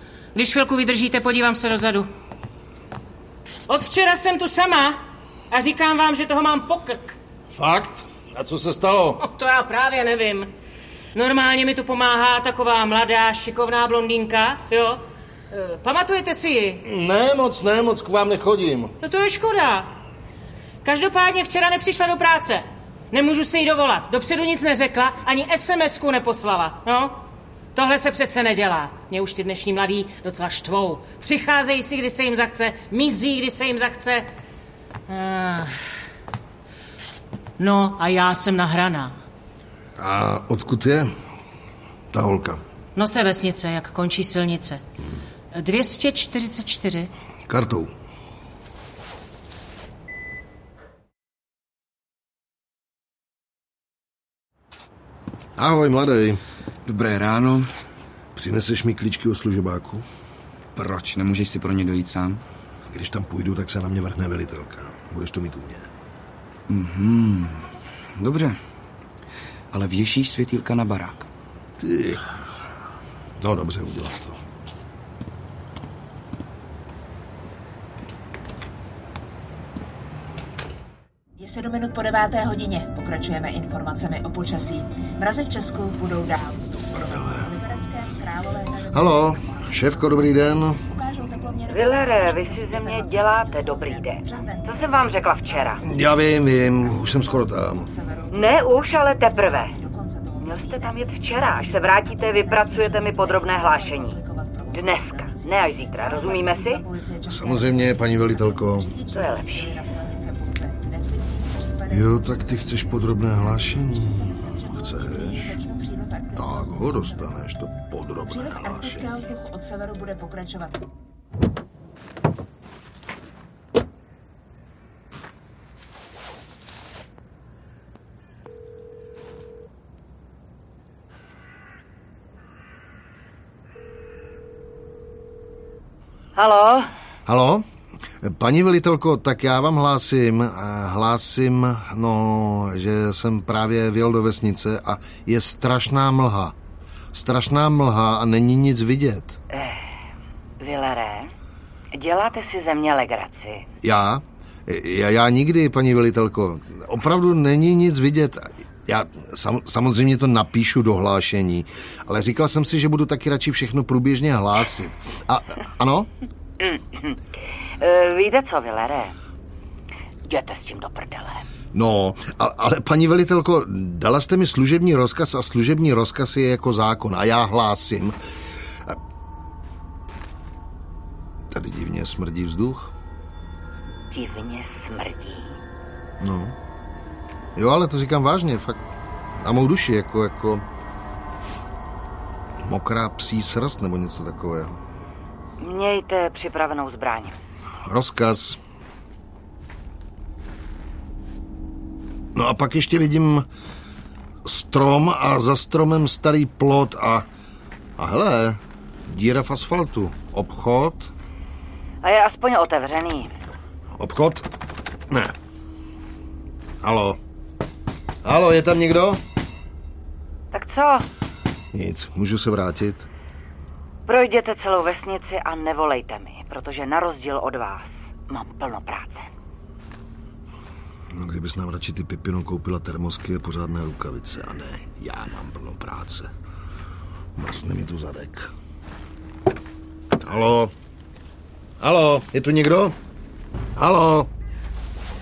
Když chvilku vydržíte, podívám se dozadu. Od včera jsem tu sama a říkám vám, že toho mám pokrk. Fakt? A co se stalo? No, to já právě nevím. Normálně mi tu pomáhá taková mladá, šikovná blondýnka, jo? E, pamatujete si ji? Ne moc, ne moc, k vám nechodím. No to je škoda. Každopádně včera nepřišla do práce. Nemůžu si jí dovolat. Dopředu nic neřekla, ani SMS-ku neposlala. No, tohle se přece nedělá. Mě už ty dnešní mladí docela štvou. Přicházejí si, kdy se jim zachce, mizí, kdy se jim zachce. Ah. No a já jsem nahraná. A odkud je ta holka? No z té vesnice, jak končí silnice. 244. Kartou. Ahoj, mladý. Dobré ráno. Přineseš mi klíčky od služebáku? Proč? Nemůžeš si pro ně dojít sám? Když tam půjdu, tak se na mě vrhne velitelka. Budeš to mít u mě. Mhm. Dobře. Ale věšíš světýlka na barák. Ty. No dobře, udělám to. Je sedm minut po deváté hodině. Pokračujeme informacemi o počasí. Mrazy v Česku budou dál. Halo, šéfko, dobrý den. Villere, vy si ze mě děláte dobrý den. Co jsem vám řekla včera? Já vím, vím, už jsem skoro tam. Ne už, ale teprve. Měl jste tam jet včera. Až se vrátíte, vypracujete mi podrobné hlášení. Dneska, ne až zítra, rozumíme si? Samozřejmě, paní velitelko. To je lepší. Jo, tak ty chceš podrobné hlášení. Chceš? Tak ho dostaneš, to podrobné hlášení. vzduchu od severu bude pokračovat. Halo? Halo? Paní velitelko, tak já vám hlásím, eh, hlásím, no, že jsem právě vjel do vesnice a je strašná mlha. Strašná mlha a není nic vidět. Villere, děláte si ze mě legraci. Já? Já, já nikdy, paní velitelko. Opravdu není nic vidět. Já sam, samozřejmě to napíšu do hlášení, ale říkal jsem si, že budu taky radši všechno průběžně hlásit. A ano? E, víte co, Villere? Jděte s tím do prdele. No, a, ale paní velitelko, dala jste mi služební rozkaz a služební rozkaz je jako zákon a já hlásím. Tady divně smrdí vzduch. Divně smrdí. No. Jo, ale to říkám vážně, fakt. Na mou duši, jako, jako mokrá psí srst nebo něco takového. Mějte připravenou zbraň. Rozkaz. No a pak ještě vidím strom a za stromem starý plot a, a hele, díra v asfaltu. Obchod? A je aspoň otevřený. Obchod? Ne. Halo. Halo, je tam někdo? Tak co? Nic, můžu se vrátit. Projděte celou vesnici a nevolejte mi, protože na rozdíl od vás mám plno práce. No, kdybys nám radši ty Pipinu koupila termosky a pořádné rukavice. A ne, já mám plno práce. Mrzne mi tu zadek. Halo? Halo, je tu někdo? Halo?